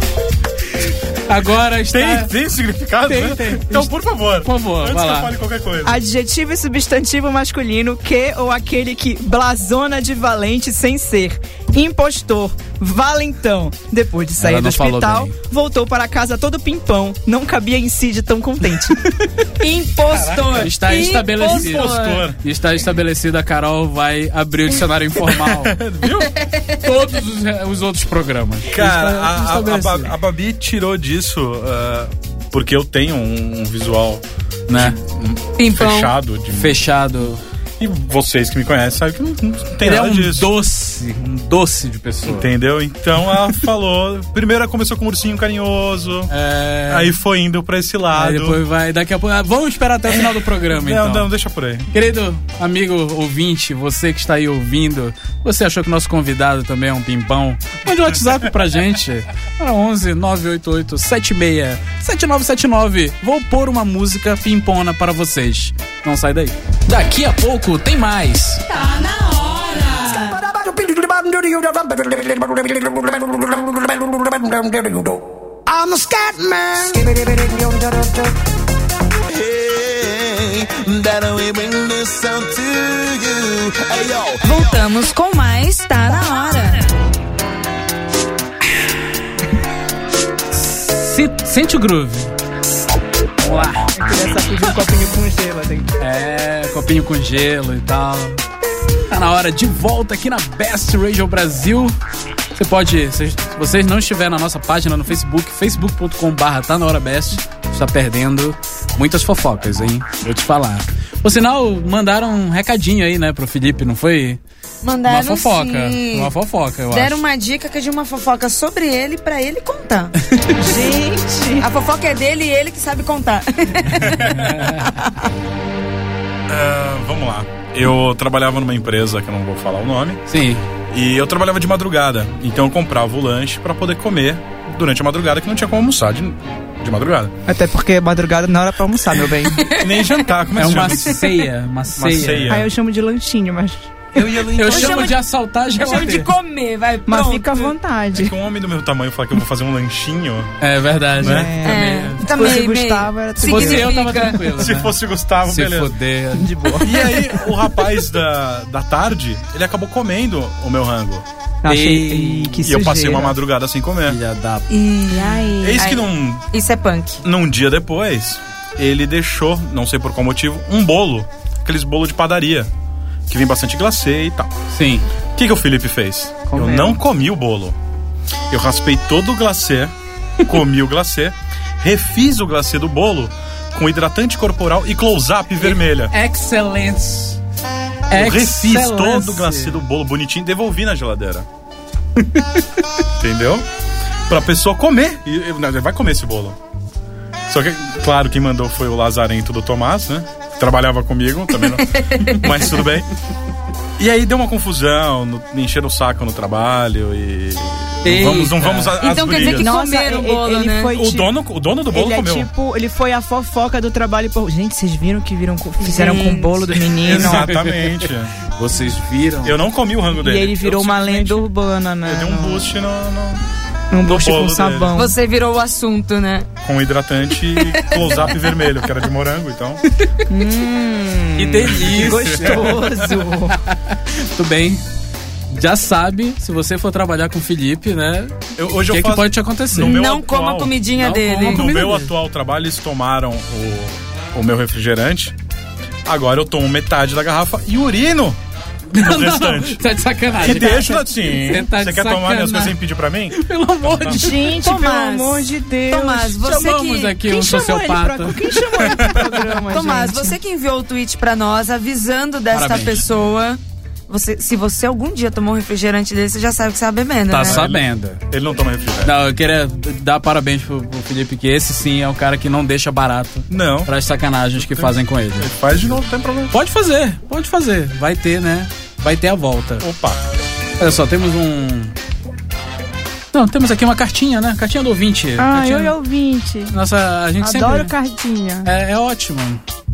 Agora está. Tem, tem significado, Tem, né? tem. Então, por favor. Por favor, Antes vai que lá. eu fale qualquer coisa. Adjetivo e substantivo masculino que ou aquele que blasona de valente sem ser. Impostor, valentão. Depois de Ela sair do não falou hospital, bem. voltou para casa todo pimpão. Não cabia em si de tão contente. Impostor. Então, Está estabelecido. Impostor. Está estabelecido, a Carol vai abrir o dicionário informal. Viu? Todos os, os outros programas. Cara, Está- a, a- a, estabelecido. Ba- a Babi tirou disso ah, porque eu tenho um, um visual Né? um, Pimpão. Tá fechado de Fechado. E vocês que me conhecem sabem que não, não tem Ele é nada um disso. doce, um doce de pessoa. Entendeu? Então ela falou. Primeiro ela começou com um ursinho carinhoso. É, Aí foi indo pra esse lado. aí depois vai, daqui a pouco. ah, Vamos esperar até o final do programa, Não, então. não, deixa por aí. Querido amigo ouvinte, você que está aí ouvindo, você achou que nosso convidado também é um pimpão? Mande um WhatsApp pra gente. Para 11 988 76 7979. Vou pôr uma música pimpona para vocês. Não sai daí. Daqui a pouco tem mais. I'm a scat man. Hey, that we bring this sound to you. Hey, yo. Voltamos com mais Tá Na Hora. Se- sente o groove. Vamos lá. Eu queria só pedir um copinho com gelo. assim. É, copinho com gelo e tal. Tá na hora de volta aqui na Best Radio Brasil. Você pode, se se vocês não estiverem na nossa página no Facebook, facebook.com/barra tá na hora best, está perdendo muitas fofocas, hein? Vou te falar. Por sinal, mandaram um recadinho aí, né, pro Felipe, não foi? Mandaram uma fofoca. sim. Uma fofoca, eu Deram acho. uma dica que é de uma fofoca sobre ele pra ele contar. Gente. A fofoca é dele e ele que sabe contar. Ah, vamos lá. Eu trabalhava numa empresa que eu não vou falar o nome. Sim. E eu trabalhava de madrugada. Então eu comprava o lanche pra poder comer durante a madrugada, que não tinha como almoçar de, de madrugada. Até porque é madrugada não era pra almoçar, meu bem. Nem jantar, como é É que uma chama? ceia, uma ceia. ceia. Aí eu chamo de lanchinho, mas, Eu ia lá Eu, então- chamo, chamo de, de- assaltar a Eu chamo de geladeira. comer, vai. mas pronto. fica à vontade. Que um homem do meu tamanho falar que eu vou fazer um lanchinho. É verdade, É. né? Tá Se fosse meio, meio. Gustavo, era Se tudo fosse É. eu, tava Significa. tranquilo. Se né? fosse o Gustavo, Se beleza. foder. de boa. E aí, o rapaz da, da tarde, ele acabou comendo o meu rango. Achei Ih, que e eu passei sujeira. uma madrugada sem comer. Filha da E aí? Eis é que Aí. num, Isso é punk. num dia depois, ele deixou, não sei por qual motivo, um bolo. Aqueles bolo de padaria. Que vem bastante glacê e tal. Sim. O que, que o Felipe fez? Comeu. Eu não comi o bolo. Eu raspei todo o glacê, comi o glacê, refiz o glacê do bolo com hidratante corporal e close-up vermelha. Excelência. Eu refiz todo o glacê do bolo bonitinho e devolvi na geladeira. Entendeu? Pra pessoa comer. E, e- não, vai comer esse bolo. Só que, claro, quem mandou foi o Lazarento do Tomás, né? Trabalhava comigo, também não. Mas tudo bem. E aí deu uma confusão, no, me encheram o saco no trabalho e. Não vamos, não Eita. vamos a- às Então quer dizer brigas. que Nossa, Comeram ele, o bolo, ele né? foi O tipo- dono, o dono do bolo Ele é comeu. tipo, ele foi a fofoca do trabalho. e por- Gente, vocês viram que viram, com- fizeram com o bolo do menino? Exatamente. Vocês viram? Eu não comi o rango E dele. ele virou Eu uma simplesmente- lenda urbana, né? Eu dei um boost no- no, Um bucho bolo com dele. sabão. Você virou o assunto, né? com hidratante e close-up vermelho, que era de morango, então. Que delícia. Gostoso. Hum. Tudo bem. Já sabe, se você for trabalhar com o Felipe, né? Eu- O hoje que, eu é que faço. pode te acontecer? No meu não atual- coma a comidinha não dele. coma No comida meu dele. atual trabalho, eles tomaram o, o meu refrigerante. Agora eu tomo metade da garrafa e urino no restante. Tá de E sacanagem. deixo assim. Você tá Você de quer tomar minhas sacanagem. coisas sem pedir pra mim? Pelo amor de Deus. Gente, Tomás. pelo amor de Deus. Tomás, você Chamamos que... aqui Quem um chamou ele pra... sociopata. Quem chamou ele pro programa, Tomás, gente? você que enviou o tweet pra nós avisando desta Parabéns. pessoa. Você, se você algum dia tomou um refrigerante dele, você já sabe que você tá bebendo, Tá né? sabendo. Ele não toma refrigerante. Não, eu queria dar parabéns pro, pro Felipe, que esse sim é um cara que não deixa barato Não. para as sacanagens que fazem com ele. Ele faz de novo, não tem problema. Pode fazer, pode fazer. Vai ter, né? Vai ter a volta. Opa. Olha só, temos um. Não, temos aqui uma cartinha, né? Cartinha do ouvinte. tá Ah, Cartinha- eu e ouvinte. Nossa, a gente Adoro sempre. cartinha. É, é ótimo.